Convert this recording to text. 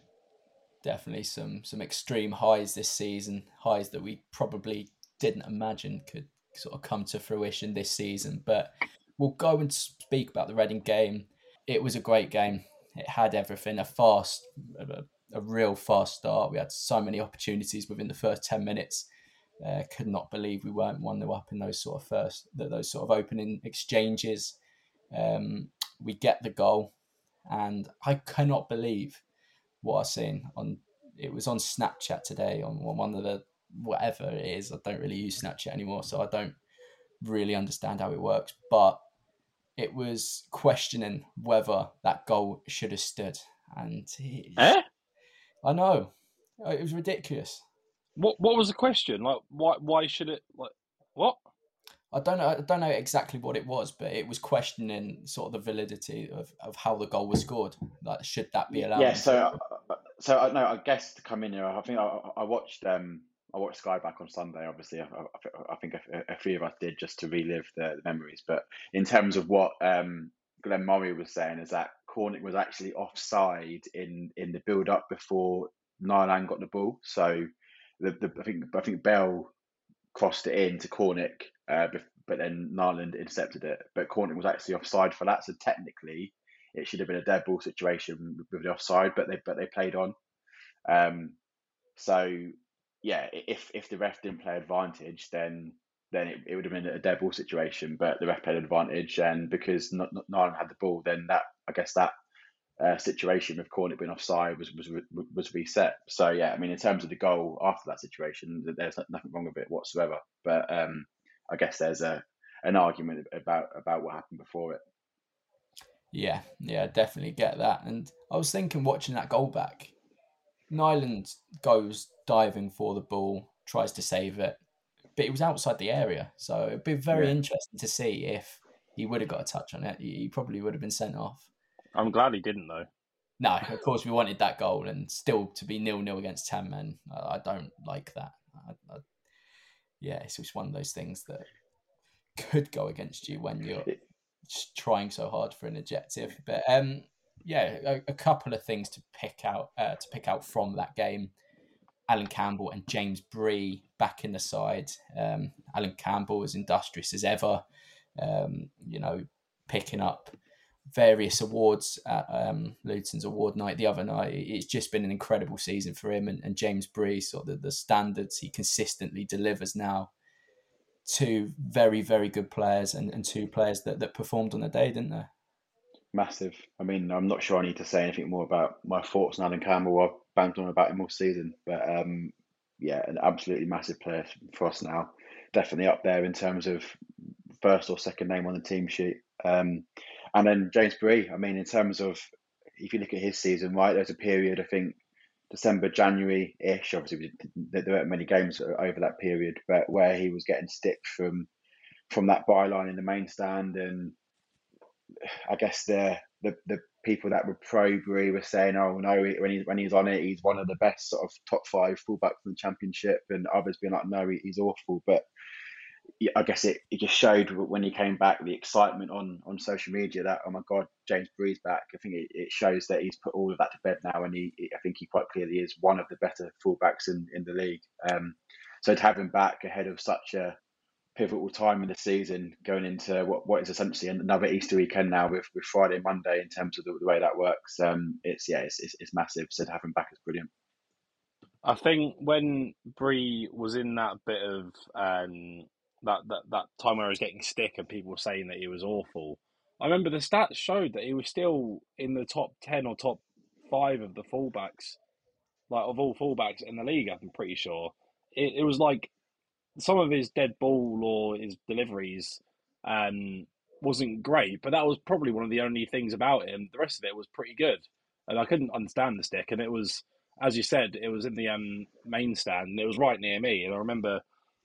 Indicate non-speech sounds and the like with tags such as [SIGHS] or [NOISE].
Definitely some some extreme highs this season, highs that we probably didn't imagine could sort of come to fruition this season. But we'll go and speak about the Reading game. It was a great game. It had everything. A fast, a, a real fast start. We had so many opportunities within the first ten minutes. Uh, could not believe we weren't one 0 up in those sort of first, those sort of opening exchanges. Um, we get the goal, and I cannot believe what I've seen on. It was on Snapchat today on one of the whatever it is. I don't really use Snapchat anymore, so I don't really understand how it works. But it was questioning whether that goal should have stood, and eh? I know it was ridiculous. What What was the question? Like, why Why should it? Like, what? I don't know. I don't know exactly what it was, but it was questioning sort of the validity of, of how the goal was scored. Like, should that be allowed? Yeah. So, so I know. I guess to come in here, I think I, I watched. Um, I watched Sky back on Sunday. Obviously, I, I, I think a, a, few of us did just to relive the, the memories. But in terms of what um, Glenn Murray was saying, is that Cornick was actually offside in in the build up before Nyland got the ball. So the, the I think I think Bell crossed it in to Cornick, uh, but then Nyland intercepted it. But Cornick was actually offside for that. So technically, it should have been a dead ball situation with the offside, but they but they played on. Um, so yeah, if if the ref didn't play advantage, then then it, it would have been a dead ball situation. But the ref played advantage, and because Nyland had the ball, then that I guess that uh, situation with Cornick being offside was, was was reset. So yeah, I mean, in terms of the goal after that situation, there's nothing wrong with it whatsoever. But um, I guess there's a an argument about about what happened before it. Yeah, yeah, definitely get that. And I was thinking, watching that goal back, Nyland goes diving for the ball, tries to save it, but it was outside the area. So it'd be very yeah. interesting to see if he would have got a touch on it. He probably would have been sent off. I'm glad he didn't though. No, of course we wanted that goal, and still to be nil nil against ten men, I, I don't like that. I, I, yeah, it's just one of those things that could go against you when you're trying so hard for an objective. But um, yeah, a, a, couple of things to pick out uh, to pick out from that game. Alan Campbell and James Bree back in the side. Um, Alan Campbell as industrious as ever. Um, you know, picking up various awards at um, Luton's award night the other night. It's just been an incredible season for him and, and James Bree, sort of the, the standards he consistently delivers now. Two very, very good players and, and two players that, that performed on the day, didn't they? Massive. I mean, I'm not sure I need to say anything more about my thoughts on Alan Campbell. I've banged on about him all season, but um, yeah, an absolutely massive player for us now. Definitely up there in terms of first or second name on the team sheet. Um, and then James Bree, I mean, in terms of if you look at his season, right, there's a period, I think December, January ish. Obviously, there weren't many games over that period, but where he was getting stick from from that byline in the main stand, and [SIGHS] I guess the the, the people that were pro Bree were saying, "Oh no, when he's when he's on it, he's one of the best sort of top five fullbacks in the championship," and others being like, "No, he's awful." But I guess it, it just showed when he came back the excitement on on social media that oh my god James Bree's back. I think it, it shows that he's put all of that to bed now, and he I think he quite clearly is one of the better fullbacks in in the league. Um, so to have him back ahead of such a pivotal time in the season, going into what, what is essentially another Easter weekend now with, with Friday and Monday in terms of the, the way that works, um, it's yeah, it's, it's, it's massive. So to have him back is brilliant. I think when Bree was in that bit of um, that, that that time where he was getting stick and people were saying that he was awful, I remember the stats showed that he was still in the top ten or top five of the fullbacks, like of all fullbacks in the league. I'm pretty sure it, it was like some of his dead ball or his deliveries um, wasn't great, but that was probably one of the only things about him. The rest of it was pretty good, and I couldn't understand the stick. And it was, as you said, it was in the um, main stand, and it was right near me. And I remember